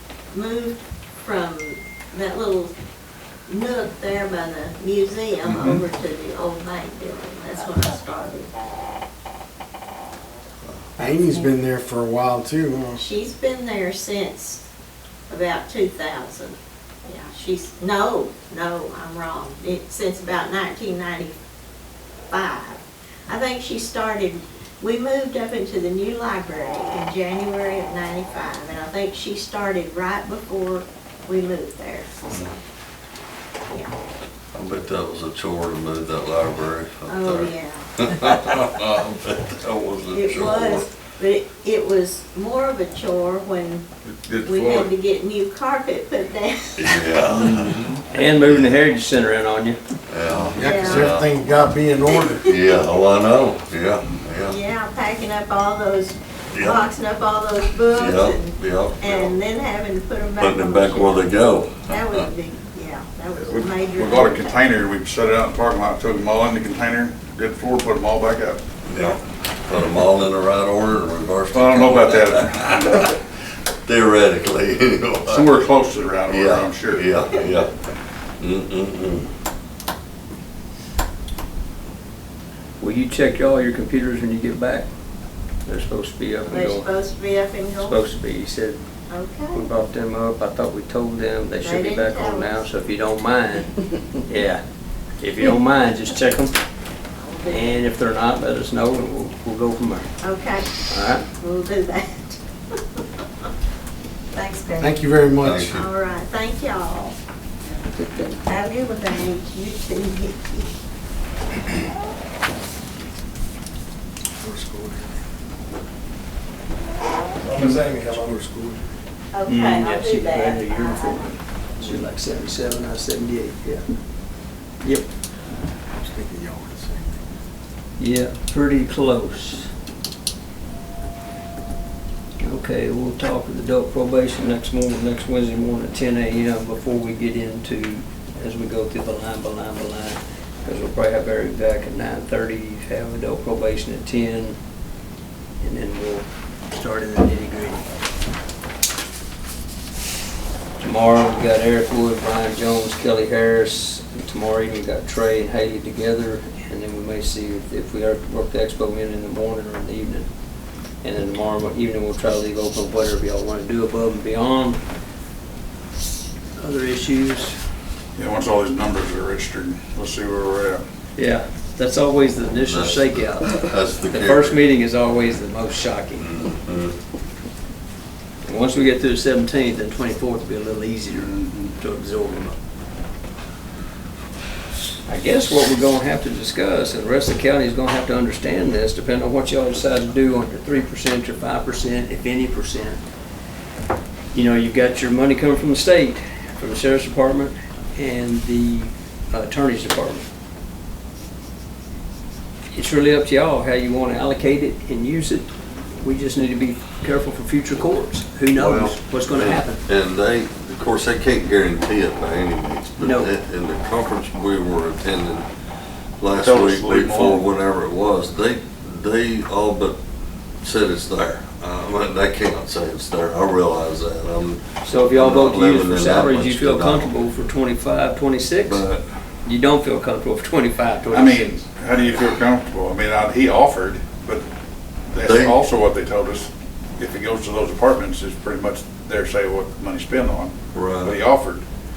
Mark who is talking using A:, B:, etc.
A: moved from that little nook there by the museum
B: Mhm.
A: over to the old bank building, that's when I started.
B: Amy's been there for a while too, huh?
A: She's been there since about two thousand. Yeah, she's, no, no, I'm wrong, it, since about nineteen ninety-five. I think she started, we moved up into the new library in January of ninety-five, and I think she started right before we moved there, so. Yeah,
C: I bet that was a chore to move that library up
A: oh,
C: there.
A: yeah.
C: I bet that was a
A: It
C: chore.
A: was, but it, it was more of a chore when
C: Good
A: we had to
C: point.
A: get new carpet put down.
C: Yeah,
D: And moving the Heritage Center in on you.
C: yeah,
B: Yeah, 'cause
A: Yeah.
B: everything got to be in order.
C: yeah, oh, I know, yeah, yeah,
A: Yeah, packing up all those,
C: yeah,
A: boxing up all those
C: yeah,
A: books and,
C: yeah.
A: and then having to put them back. on
C: Putting them
A: the
C: back where they
A: shelf.
C: go.
A: That was big, yeah, that was
E: We
A: a major.
E: we got a
A: undertaking.
E: container, we set it out in the parking lot, took them all in the container, did the floor, put them all back up.
C: Yeah, put them all in the right order and reverse.
E: Well, I don't know about that.
C: Theoretically, anyway.
E: Somewhere close to the round order,
C: Yeah,
E: I'm sure.
C: Yeah, yeah. Mm-mm-mm.
D: Will you check all your computers when you get back? They're supposed to be up and
A: They're
D: going.
A: supposed to be up and going,
D: Supposed to be, you said, we
A: okay.
D: brought them up, I thought we told them, they should
A: They
D: be
A: didn't
D: back on
A: tell
D: now,
A: us.
D: so if you don't mind, yeah. If you don't mind, just check them,
A: I'll do-
D: and if they're not, let us know, and we'll, we'll go from there,
A: Okay,
D: all right?
A: we'll do that. Thanks, Dave.
B: Thank you very much.
C: Thank you.
A: All right, thank y'all. Have a good one, thank you too, Nikki.
B: Miss Amy, how
A: Okay, I'll do that.
D: Mm,
A: Uh-huh.
D: She She's like seventy-seven, I was seventy-eight, yeah. Yep, yeah, pretty close. Okay, we'll talk with adult probation next morning, next Wednesday morning at ten AM before we get into, as we go through the line by line by line. Because we'll probably have Eric back at nine thirty, have adult probation at ten, and then we'll start in the nitty gritty. Tomorrow, we got Eric Wood, Brian Jones, Kelly Harris. And Tomorrow evening, we got Trey and Haley together, and then we may see if- if we are to work the expo in in the morning or in the evening. And then tomorrow mo- evening, we'll try to leave open whatever y'all want to do above and beyond. Other issues?
E: Yeah, once all these numbers are registered, let's see where we're at.
D: Yeah, that's always the initial
C: That's-
D: shakeout.
C: That's the
D: The
C: kicker.
D: first meeting is always the most shocking.
C: Mhm.
D: And once we get through the seventeenth, and twenty-fourth will be a little easier to absorb them. I guess what we're gonna have to discuss, and the rest of the county is gonna have to understand this, depending on what y'all decide to do on your three percent, your five percent, if any percent. You know, you've got your money coming from the state, from the sheriff's department and the attorney's department. It's really up to y'all how you wanna allocate it and use it. We just need to be careful for future courts. Who
C: Well,
D: knows what's gonna
C: and-
D: happen?
C: And they, of course, they can't guarantee it by any means, but
D: No.
C: in in the conference we were attending last
E: Tell us
C: week,
E: a little
C: week four,
E: more.
C: whenever it was, they, they all but said it's there. Uh, well, they cannot say it's there, I realize that, um,
D: So if y'all vote to use
C: Living in
D: for
C: that
D: salaries, you
C: much
D: feel
C: to
D: comfortable for twenty-five, twenty-six?
C: but
D: You don't feel comfortable for twenty-five,
E: I mean,
D: twenty-six?
E: how do you feel comfortable? I mean, I- he offered, but that's
C: They-
E: also what they told us. If it goes to those apartments, it's pretty much their say what the money's spent on. But
C: Right.
E: he offered,